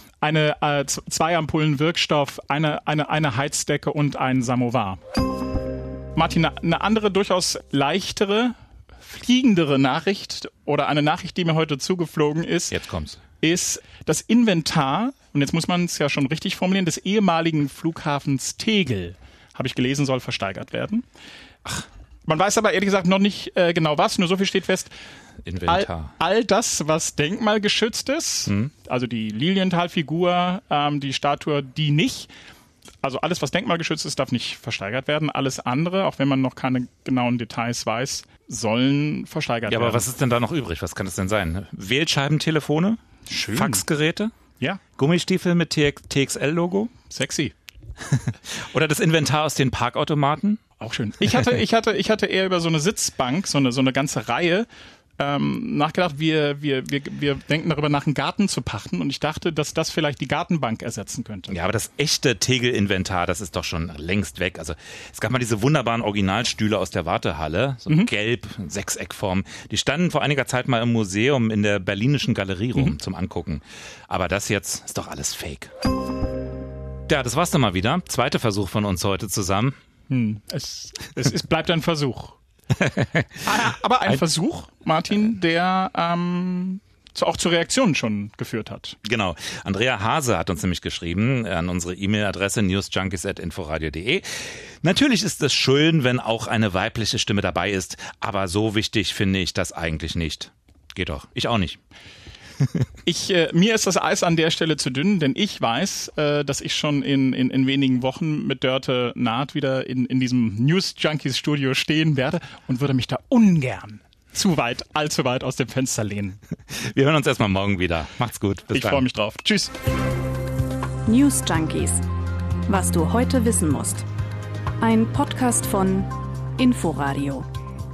eine äh, zwei Ampullen Wirkstoff, eine, eine, eine Heizdecke und ein Samovar. Martin, eine andere durchaus leichtere, fliegendere Nachricht oder eine Nachricht, die mir heute zugeflogen ist. Jetzt kommt's. Ist das Inventar, und jetzt muss man es ja schon richtig formulieren, des ehemaligen Flughafens Tegel, habe ich gelesen, soll versteigert werden. Ach, man weiß aber ehrlich gesagt noch nicht äh, genau was, nur so viel steht fest. Inventar. All, all das, was denkmalgeschützt ist, hm. also die Lilienthal-Figur, ähm, die Statue, die nicht. Also alles, was denkmalgeschützt ist, darf nicht versteigert werden. Alles andere, auch wenn man noch keine genauen Details weiß, sollen versteigert werden. Ja, aber was ist denn da noch übrig? Was kann das denn sein? Wählscheibentelefone? Schön. Faxgeräte? Ja. Gummistiefel mit TXL-Logo? Sexy. Oder das Inventar aus den Parkautomaten? Auch schön. Ich hatte, ich hatte, ich hatte eher über so eine Sitzbank, so eine, so eine ganze Reihe ähm, nachgedacht. Wir, wir, wir, wir denken darüber nach, einen Garten zu pachten und ich dachte, dass das vielleicht die Gartenbank ersetzen könnte. Ja, aber das echte Tegel-Inventar, das ist doch schon längst weg. Also es gab mal diese wunderbaren Originalstühle aus der Wartehalle, so mhm. gelb, Sechseckform. Die standen vor einiger Zeit mal im Museum in der Berlinischen Galerie rum mhm. zum Angucken. Aber das jetzt ist doch alles Fake. Ja, das war's dann mal wieder. Zweiter Versuch von uns heute zusammen. Hm, es, es ist, bleibt ein Versuch. Ah, aber ein, ein, Versuch, Martin, der ähm, zu, auch zu Reaktionen schon geführt hat. Genau. Andrea Hase hat uns nämlich geschrieben an unsere E-Mail-Adresse newsjunkies.inforadio.de. Natürlich ist es schön, wenn auch eine weibliche Stimme dabei ist, aber so wichtig finde ich das eigentlich nicht. Geht doch. Ich auch nicht. Ich, äh, mir ist das Eis an der Stelle zu dünn, denn ich weiß, äh, dass ich schon in, in, in wenigen Wochen mit Dörte Naht wieder in, in diesem News Junkies Studio stehen werde und würde mich da ungern zu weit, allzu weit aus dem Fenster lehnen. Wir hören uns erstmal morgen wieder. Macht's gut. Bis ich freue mich drauf. Tschüss. News Junkies. Was du heute wissen musst. Ein Podcast von Inforadio.